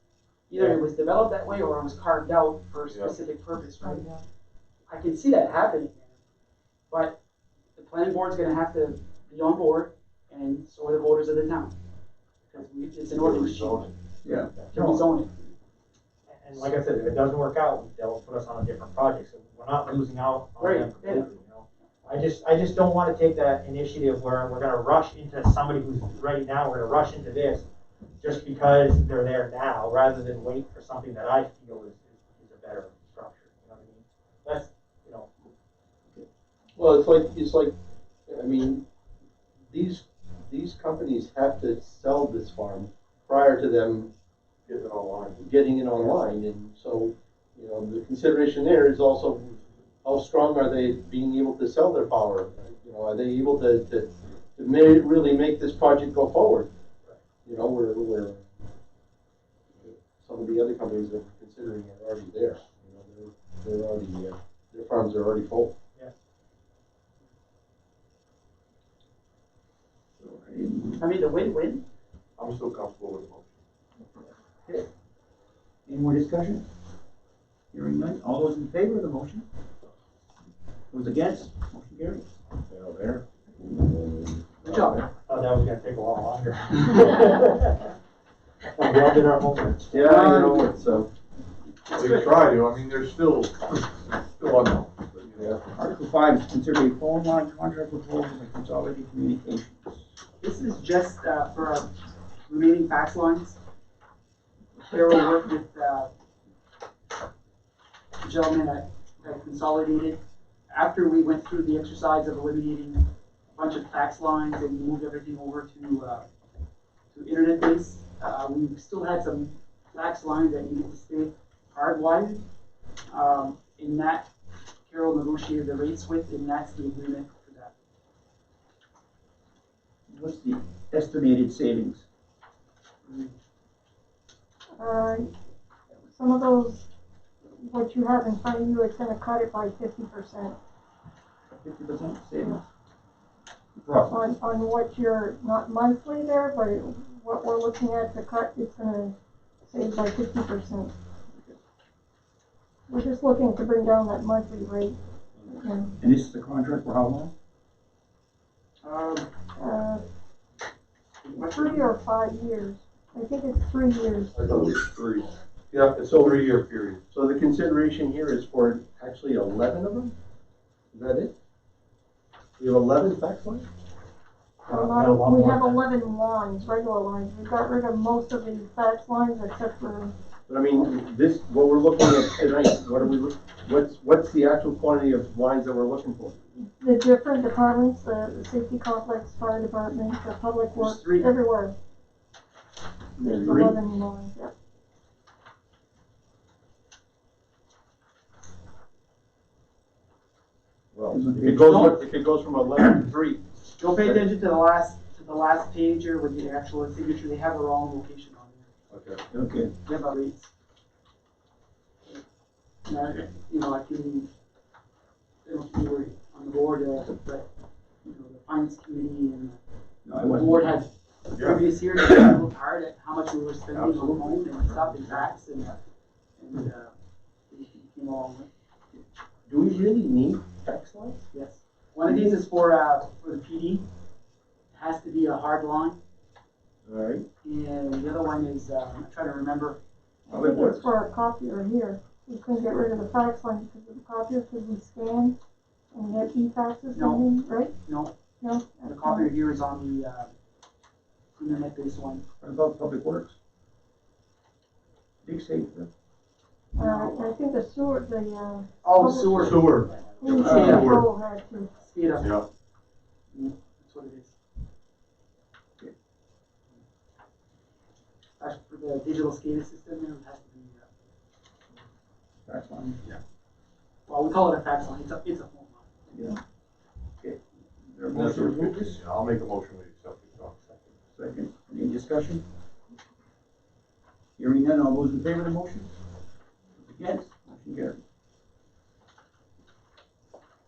either it was developed that way or it was carved out for a Yeah. specific purpose, right? yeah. I can see that happening, but the planning board's gonna have to be on board, and so are the voters of the town. Because we, it's an ordinance change, Yeah. to rezone it. And like I said, if it doesn't work out, they'll put us on a different project, so we're not losing out on them Right, yeah. completely, you know? I just, I just don't wanna take that initiative where we're gonna rush into somebody who's, right now, we're gonna rush into this just because they're there now, rather than wait for something that I feel is, is a better structure, you know what I mean? That's, you know, Well, it's like, it's like, I mean, these, these companies have to sell this farm prior to them Get it online. getting it online, and so, you know, the consideration there is also how strong are they being able to sell their power? You know, are they able to, to, to ma- really make this project go forward? You know, where, where some of the other companies that we're considering are already there, you know, they're, they're already, uh, their farms are already full. I mean, the win-win, I'm still comfortable with the motion. Any more discussion? Hearing none, all those in favor of the motion? Those against, motion carries. there. good job. oh, that was gonna take a lot longer. We all did our homework. Yeah, you know, it's, uh, They try to, I mean, they're still, still unknown, but you know. Article five is consider a phone line contract proposal with Consolidated Communications. This is just, uh, for our remaining fax lines. Carol worked with, uh, the gentleman at, at Consolidated. After we went through the exercise of eliminating a bunch of fax lines and moved everything over to, uh, to internet base, uh, we still had some fax lines that needed to stay hardwired. Um, in that, Carol negotiated the rates with, and that's the agreement for that. What's the estimated savings? Uh, some of those, what you have in front of you, it's gonna cut it by fifty percent Fifty percent savings? Roughly. on, on what you're, not monthly there, but what we're looking at to cut, it's gonna save by fifty percent. We're just looking to bring down that monthly rate. And, And this is the contract for how long? Um, uh, three or five years, I think it's three years. I thought it was three. Yeah, it's a three-year period. so the consideration here is for actually eleven of them? Is that it? We have eleven fax lines? A Uh, lot no, of, one we more. have eleven lines, regular lines, we got rid of most of the fax lines except for, But I mean, this, what we're looking at tonight, what are we, look- what's, what's the actual quantity of lines that we're looking for? the different departments, the the safety complex, fire department, the public works, There's three. everywhere. There's Three. eleven lines, yeah. Well, if it goes, if it goes from eleven to three, Don't pay attention to the last, to the last page here with the actual signature, they have the wrong location on there, Okay. Okay, they have our rates. And I- you know, I can, they don't have to worry on the board, uh, but, you know, the finance committee and no, I the wasn't. board had previous years, they looked hard at how much we were spending on Absolutely. home and stuff and tax and, uh, and, uh, it came along with, do we really need fax lines? yes. One of these is for, uh, for the PD, it has to be a hard line. Alright. And the other one is, uh, I'm trying to remember, Public It's Works. for our copier here, we couldn't get rid of the fax line because of the copier, because we scan and get e-faxes No. coming, right? no, No? the copier here is on the, uh, internet based one. What about Public Works? Big savings. huh? Uh, I think the sewer, the, uh, Oh, sewer. Sewer. clean Uh, control had to. Speed up, Mm, Yeah. that's what it is. As for the digital SCADA system, there has to be, uh, That's fine. well, we call it a fax line, it's a, it's a phone line. Is there a motion to approve this? Yeah, I'll make a motion to accept the contract. Second, any discussion? Hearing none, all those in favor of the motion? Against, motion carried.